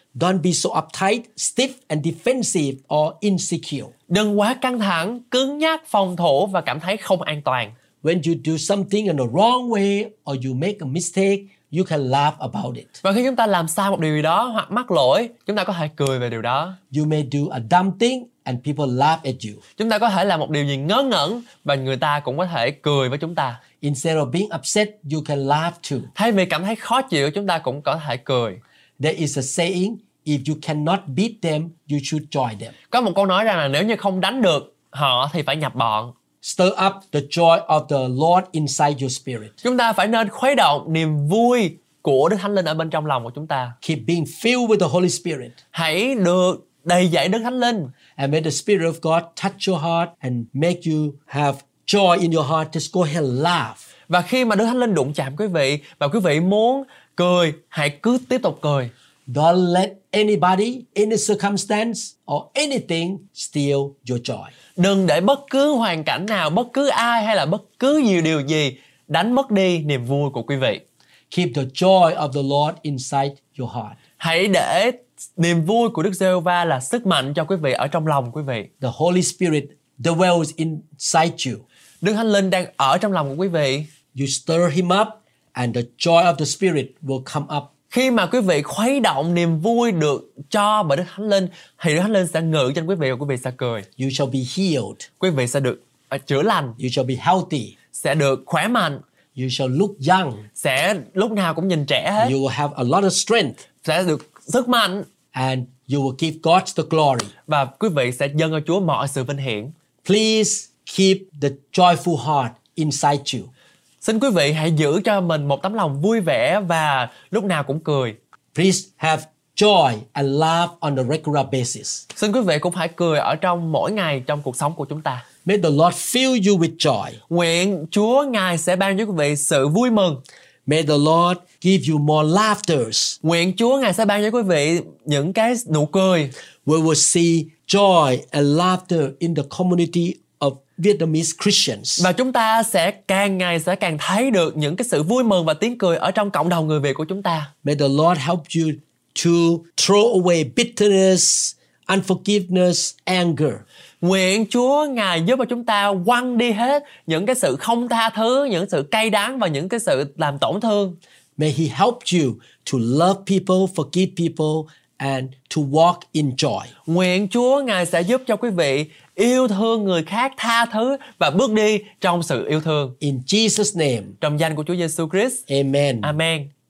Don't be so uptight, stiff, and defensive or insecure. Đừng quá căng thẳng, cứng nhắc, phòng thủ và cảm thấy không an toàn. When you do something in the wrong way or you make a mistake, you can laugh about it. Và khi chúng ta làm sai một điều gì đó hoặc mắc lỗi, chúng ta có thể cười về điều đó. You may do a dumb thing and people laugh at you. Chúng ta có thể làm một điều gì ngớ ngẩn và người ta cũng có thể cười với chúng ta. Instead of being upset, you can laugh too. Thay vì cảm thấy khó chịu, chúng ta cũng có thể cười. There is a saying if you cannot beat them, you should join them. Có một câu nói rằng là nếu như không đánh được họ thì phải nhập bọn. Stir up the joy of the Lord inside your spirit. Chúng ta phải nên khuấy động niềm vui của Đức Thánh Linh ở bên trong lòng của chúng ta. Keep being filled with the Holy Spirit. Hãy được đầy dạy Đức Thánh Linh And may the Spirit of God touch your heart and make you have joy in your heart. Just go ahead and laugh. và khi mà Đức Thánh Linh đụng chạm quý vị và quý vị muốn cười, hãy cứ tiếp tục cười. Don't let anybody, any circumstance, or anything steal your joy. Đừng để bất cứ hoàn cảnh nào, bất cứ ai hay là bất cứ nhiều điều gì đánh mất đi niềm vui của quý vị. Keep the joy of the Lord inside your heart. Hãy để niềm vui của Đức Giê-hô-va là sức mạnh cho quý vị ở trong lòng quý vị. The Holy Spirit dwells inside you. Đức Thánh Linh đang ở trong lòng của quý vị. You stir him up, and the joy of the Spirit will come up. Khi mà quý vị khuấy động niềm vui được cho bởi Đức Thánh Linh thì Đức Thánh Linh sẽ ngự trên quý vị và quý vị sẽ cười. You shall be healed. Quý vị sẽ được ờ, chữa lành, You shall be healthy. sẽ được khỏe mạnh, You shall look young. sẽ lúc nào cũng nhìn trẻ hết, You will have a lot of strength, sẽ được sức mạnh and you will give God the glory. và quý vị sẽ dâng cho Chúa mọi sự vinh hiển. Please keep the joyful heart inside you. Xin quý vị hãy giữ cho mình một tấm lòng vui vẻ và lúc nào cũng cười. Please have joy and laugh on a regular basis. Xin quý vị cũng hãy cười ở trong mỗi ngày trong cuộc sống của chúng ta. May the Lord fill you with joy. Nguyện Chúa Ngài sẽ ban cho quý vị sự vui mừng. May the Lord give you more laughters. Nguyện Chúa Ngài sẽ ban cho quý vị những cái nụ cười. We will see joy and laughter in the community of Vietnamese Christians. Và chúng ta sẽ càng ngày sẽ càng thấy được những cái sự vui mừng và tiếng cười ở trong cộng đồng người Việt của chúng ta. May the Lord help you to throw away bitterness, unforgiveness, anger. Nguyện Chúa Ngài giúp cho chúng ta quăng đi hết những cái sự không tha thứ, những sự cay đắng và những cái sự làm tổn thương. May He help you to love people, forgive people, and to walk in joy. Nguyện Chúa Ngài sẽ giúp cho quý vị yêu thương người khác, tha thứ và bước đi trong sự yêu thương. In Jesus' name, Trong danh của Chúa Giêsu Christ. amen. Amen.